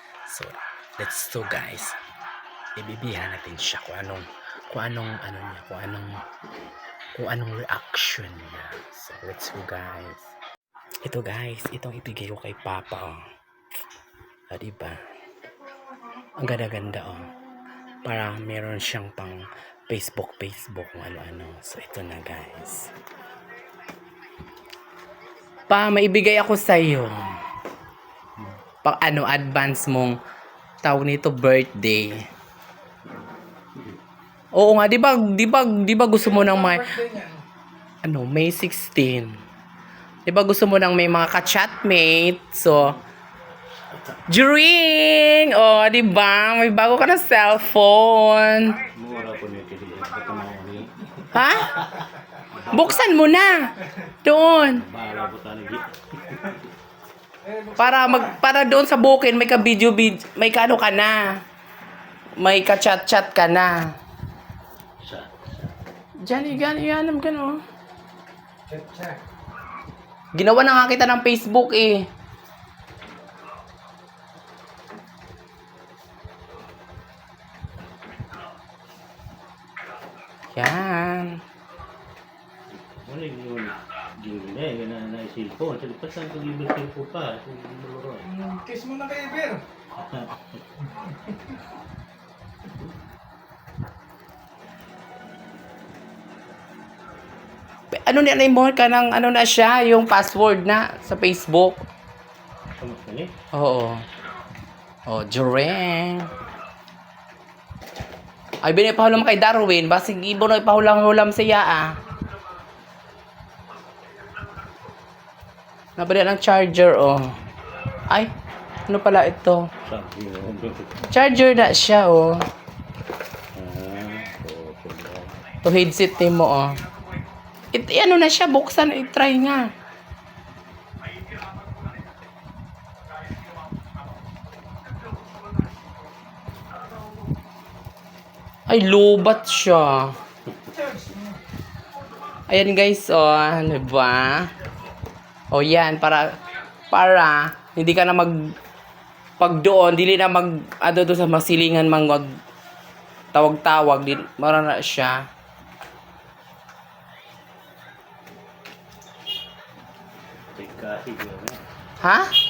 So, let's go guys. Ibibihan natin siya kung anong, kung anong, ano niya, kung anong, kung anong reaction niya. So, let's go guys. Ito guys, itong ibigay ko kay Papa. Oh. Ah, diba? Ang ganda-ganda oh. Para meron siyang pang Facebook, Facebook, kung ano-ano. So, ito na guys. Pa, maibigay ako sa'yo. Pang ano, advance mong tawag nito birthday. Oo nga, di ba, di ba, di ba gusto mo ng may, ano, May 16. Di ba gusto mo ng may mga ka-chatmate? So, Drink! Oh, di ba? May bago ka na cellphone. Mura po. Ha? Buksan mo na. Doon. Para mag para doon sa bookin may ka video vid may kano ka na. May ka chat chat ka na. Diyan, yan, yan, no. Ginawa na nga kita ng Facebook eh. Yan. Wala yung yun. Gini na. Na na cellphone. Sa lipas ang pag-ibig cellphone pa. Kiss mo na kay Ber. Ano na mo ka ng ano na siya, yung password na sa Facebook. Oo. Oh, Jureng. Ay, binipahulam kay Darwin. Basig ibo na ipahulam-hulam siya ah. Nabali ng charger, oh. Ay, ano pala ito? Charger na siya, oh. To headset mo, oh. It, ano na siya, buksan, i-try nga. Ay, lubat siya. Ayan guys, oh, ano ba? O yan, para, para, hindi ka na mag, pag doon, dili na mag, ano doon sa masilingan mang wag, tawag-tawag, din, mara na siya. Kay kahig eh. Ha?